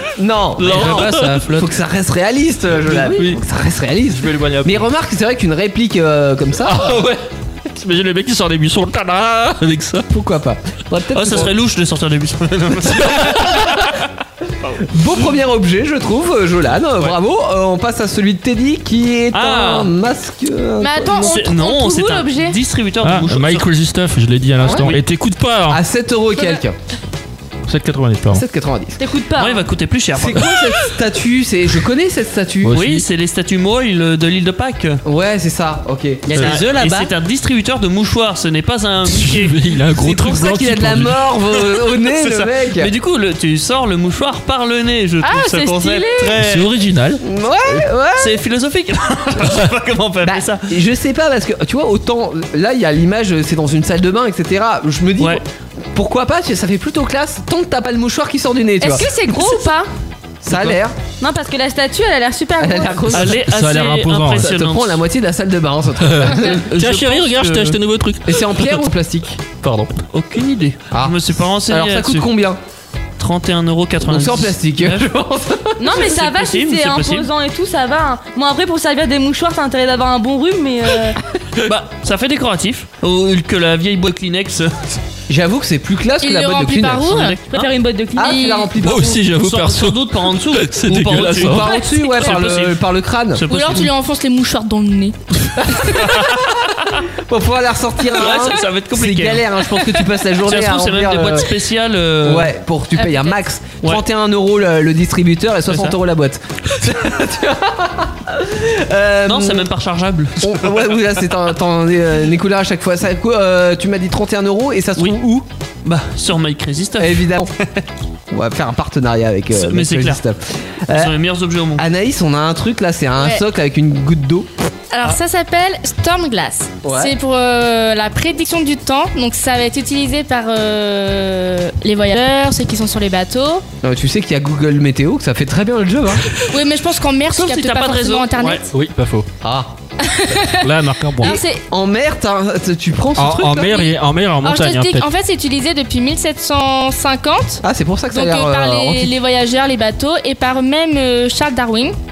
Non, Non. Là-bas, ça flotte. faut que ça reste réaliste, je l'avoue. Oui. Faut que ça reste réaliste. Je vais l'éloigner un peu. Mais remarque, c'est vrai qu'une réplique euh, comme ça. Ah ouais. T'imagines le mec qui sort des buissons tada, avec ça. Pourquoi pas Oh, ça serait louche de sortir des buissons. Ah, Beau premier objet, je trouve, euh, Jolan. euh, Bravo. Euh, on passe à celui de Teddy qui est Ah. un masque. euh, Mais attends, on, C'est- on non, trouve c'est où un l'objet distributeur Ah, de bouchons. Mike Crazy Stuff, je l'ai dit à l'instant. Ah, ouais Et t'écoutes pas. À 7 euros et quelques. Ah. 7,90€, pardon. 7,90. T'écoutes pas. Ouais, il va coûter plus cher. C'est quoi cette statue C'est- Je connais cette statue. Oui, c'est les statues moiles de l'île de Pâques. Ouais, c'est ça. Ok. Il y a des œufs là-bas. C'est un distributeur de mouchoirs, ce n'est pas un. Il a un gros C'est truc pour ça blanc qu'il a qui de la pendule. morve au, au nez, C'est le ça. mec. Mais du coup, le- tu sors le mouchoir par le nez. Je Ah, trouve c'est ça concept stylé. Ah. très. C'est original. Ouais, ouais. C'est philosophique. je sais pas comment on peut appeler ça. Bah, Je sais pas parce que tu vois autant là il y a l'image c'est dans une salle de bain etc. Je me dis pourquoi pas tu- ça fait plutôt classe tant que t'as pas le mouchoir qui sort du nez tu vois. Est-ce que c'est gros ou pas Ça a l'air. Non, parce que la statue, elle a l'air super Elle a l'air grosse. Ah, grosse. Elle est Ça a l'air assez imposant, ouais. Ça te prend la moitié de la salle de bain hein, ce truc. Tiens, Je chérie, pense regarde, je t'ai que- acheté un nouveau truc. Et c'est en pierre ou en plastique Pardon. Aucune idée. Je me suis pas renseigné. Ah. Alors ça coûte là-dessus. combien 31,99€. Donc c'est en plastique. je pense. Non, mais ça C'est va si possible, c'est c'est possible. imposant et tout, ça va. hein. Bon, après, pour servir des mouchoirs, t'as intérêt d'avoir un bon rhume, mais. euh, Bah, ça fait décoratif. Ou que la vieille boîte Kleenex. J'avoue que c'est plus classe que Il la le boîte de remplit Kleenex. par où Hein Je préfère une botte de Kleenex. Ah tu l'as rempli par Moi aussi, j'avoue, Sans- perso. Sans doute par en dessous. C'est Ou par dégueulasse, hein. au-dessus. où Ah, Par au-dessus ouais C'est par le hein. possible. par le crâne. C'est Ou alors tu possible. lui enfonces les mouchoirs dans le nez. Pour pouvoir la ressortir. Ouais, hein. ça- ça va être compliqué, C'est galère, hein. hein. je pense que tu passes la Si journée ça se à trouve, c'est même remplir, des euh, boîtes spéciales, euh, Ouais, pour tu Ah, payes un peut-être. max 31 euros le, le distributeur et 60 ça. euros la boîte. Euh, Non, Mmh. c'est même pas rechargeable. On- ouais, oui, là, c'est un, t'en es, euh, écouleur à chaque fois. Ça, quoi, euh, tu m'as dit 31 euros et ça se trouve où Bah, sur My Crazy Stuff. Évidemment. On va faire un partenariat avec. C'est- Euh, mais c'est Crazy clair. Stuff. Ce Euh, sont les meilleurs objets au monde. Anaïs, on a un truc là, c'est un Ouais. socle avec une goutte d'eau. Alors ça s'appelle Stormglass. Ouais. C'est pour euh, la prédiction du temps. Donc ça va être utilisé par euh, les voyageurs, ceux qui sont sur les bateaux. Non, mais Euh, tu sais qu'il y a Google Météo, que ça fait très bien le job. Hein. Oui, mais je pense qu'en mer, tu captes pas, forcément internet. Oui, pas faux. Ah. Là, marque un point. Alors, c'est- En mer, t'as- t'as- tu prends ce En- truc. en là mer et- en mer et en Alors, je montagne, t'explique, hein, peut-être. en fait, c'est utilisé depuis 1750. Ah, c'est pour ça que ça Donc a l'air. euh, par euh, les, antique. les voyageurs, les bateaux et par même euh, Charles Darwin.